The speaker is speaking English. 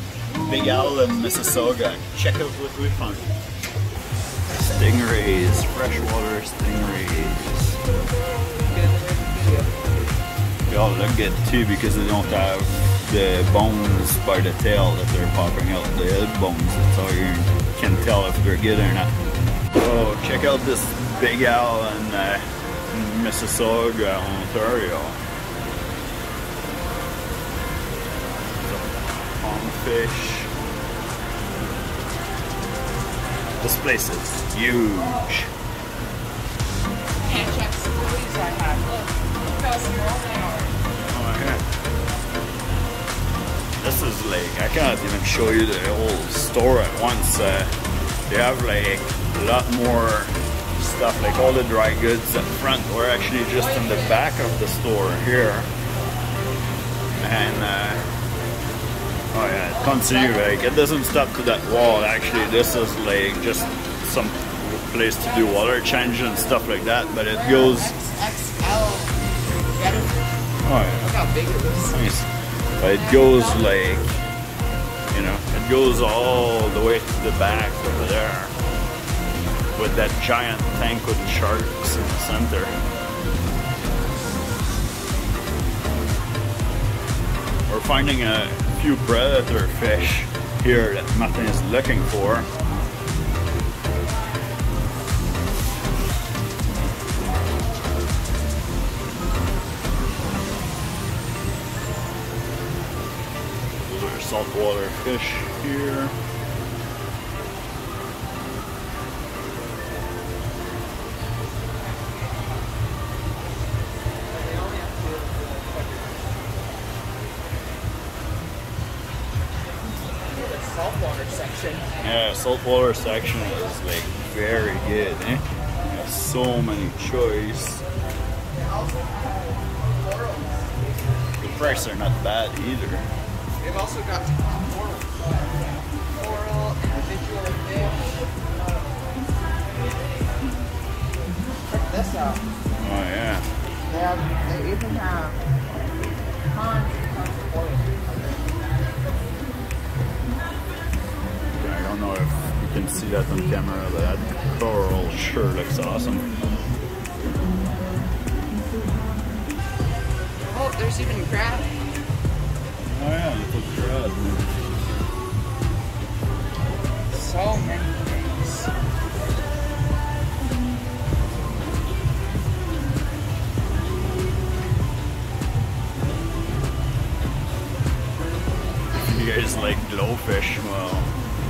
Big Al in Mississauga. Check out what we found. Stingrays, freshwater stingrays. They all look good too because they don't have the bones by the tail that they're popping out. The head bones, that's how you can tell if they're good or not. Oh, check out this Big Al in uh, Mississauga, Ontario. Fish. This place is huge. Can't check leaves I have. Look, look how small they are. Oh. This is like, I can't even show you the whole store at once. Uh, they have like a lot more stuff, like all the dry goods at front. We're actually just in the back of the store here. And uh, continue. Like it doesn't stop to that wall. Actually, this is like just some place to do water change and stuff like that. But it goes. Oh yeah. Look how big it is. Nice. But it goes like, you know, it goes all the way to the back over there with that giant tank with sharks in the center. We're finding a few predator fish here that Martin is looking for. Those are saltwater fish here. Saltwater section. Yeah, saltwater section is like very good, eh? Has so many choice. The prices are not bad either. They've also got coral. Coral, individual fish. Check this out. Oh yeah. They have, they even have tons and tons of coral. Can see that on camera, but that coral sure looks awesome. Oh, there's even crab. Oh yeah, little crab. So many things. You guys like GloFish, well,